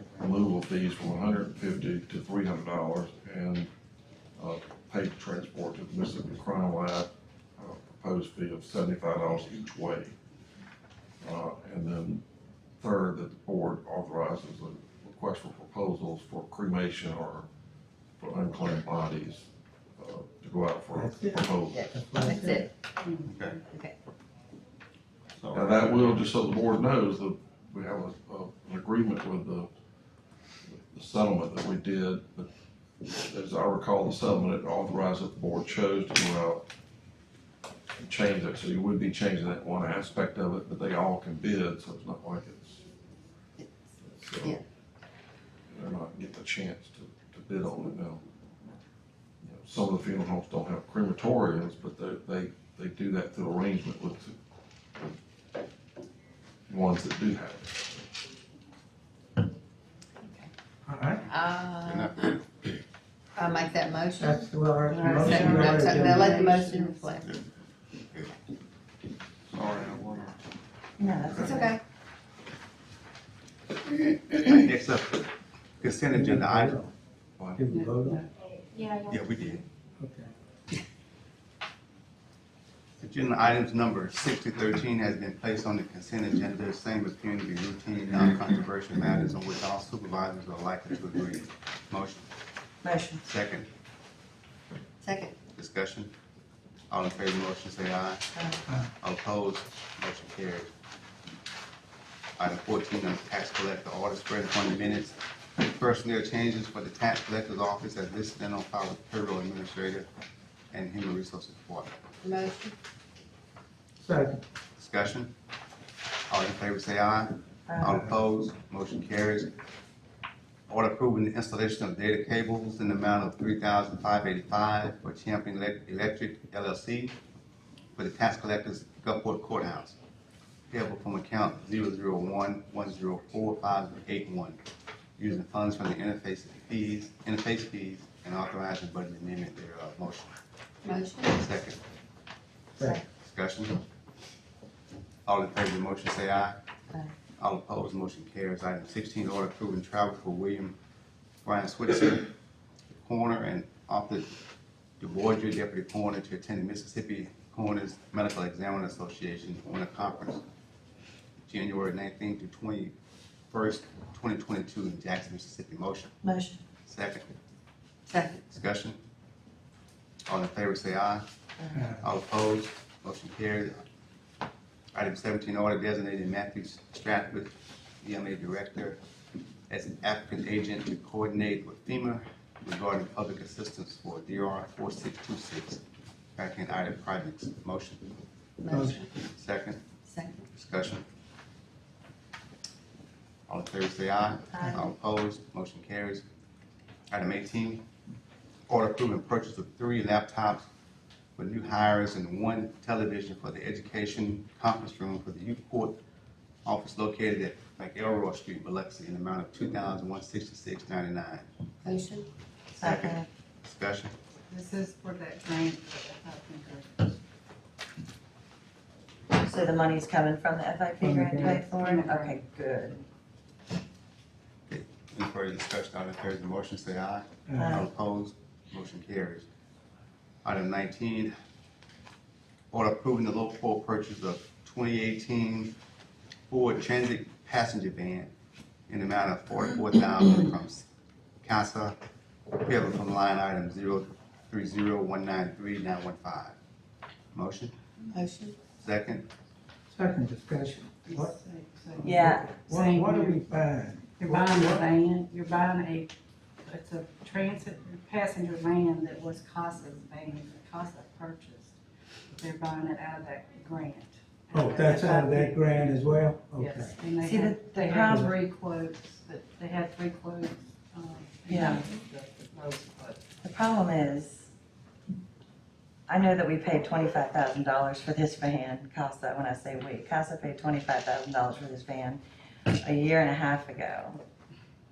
removal fees from one hundred and fifty to three hundred dollars and, uh, paid transport to the Mississippi Crime Lab, uh, proposed fee of seventy-five dollars each way. Uh, and then third, that the board authorizes a request for proposals for cremation or for unclaimed bodies, uh, to go out for That's it. proposal. That's it. Okay. Okay. So- Now, that will, just so the board knows, that we have a, a- an agreement with the, the settlement that we did. but As I recall, the settlement it authorized that the board chose to go out and change it, so you would be changing that one aspect of it, but they all can bid, so it's not like it's, so. Yeah. They're not getting a chance to, to bid on it now. You know, Some of the funeral homes don't have crematoriums, but they, they, they do that through arrangement with the ones that do have it. All right, Uh, I'll make that motion. that's what our. Or second, no, so- Now let the motion reflect. Sorry, I wasn't. No, It's okay. Next up, consent agenda item. Why? Did we vote on it? Yeah, we did. Okay. Agenda items number six to thirteen has been placed on the consent agenda, same appearing to be routine, non-controversial matters on which all supervisors are likely to agree. Motion, motion. second, Second. discussion. All in favor of the motion, say aye. Opposed, motion carried. Item fourteen, on tax collector order spread upon the minutes. Personnel changes for the tax collector's office as listed and on file with payroll administrator and human resources department. Motion. Second, Discussion? All in favor say aye. Uh, All opposed, motion carries. Order approving the installation of data cables in the amount of three thousand five eighty-five for Champion Elec- Electric LLC for the tax collectors Gulfport Courthouse. Payable from account zero zero one one zero four five eight one, using funds from the interface fees, interface fees, and authorizing budget amendment thereof. Motion, Motion. second. second, Discussion? All in favor of the motion, say aye. Aye. All opposed, motion carries. Item sixteen, order approving travel for William Brian Switzer, coroner, and Arthur DeBoyer, deputy coroner, to attend the Mississippi Coroners Medical Examiner Association on a conference January nineteenth to twenty-first, twenty twenty-two in Jackson, Mississippi. Motion, Motion, second. Second. Discussion? All in favor, say aye. All opposed, motion carried. Item seventeen, order designating Matthew Stratford, EMA Director, as an applicant agent to coordinate with FEMA regarding public assistance for DR four six two six, tracking item projects. Motion, Motion. second, Second. discussion. All in favor, say aye. Aye. All opposed, motion carries. Item eighteen, order approving purchase of three laptops for new hires and one television for the education conference room for the youth court office located at McElroy Street, Biloxi, in the amount of two thousand one sixty-six ninety-nine. Motion. second. Discussion, This is for that grant for the health insurance. So the money's coming from the FIP From the Mm-hmm. grant to pay for it? grant. Okay, good. any further discussion, all in favor of the motion, say aye. Aye. All opposed, motion carries. Item nineteen, order approving the local four purchase of twenty eighteen Ford Transit passenger van in the amount of forty-four thousand from CASA, payable from line item zero three zero one nine three nine one five. Motion, Motion. second, second discussion. What, Yeah, what, Same what are here. we buying? You're buying a van, you're buying a, it's a transit passenger van that was CASA's van, CASA purchased. They're buying it out of that grant. Oh, that's out of that grant as well? Okay. Yes, and they See, had, the- they the had problem- three quotes, that, they had three quotes, um. and Yeah. the- the lowest quote. the problem is, I know that we paid twenty-five thousand dollars for this van, CASA, when I say we, CASA paid twenty-five thousand dollars for this van a year and a half ago.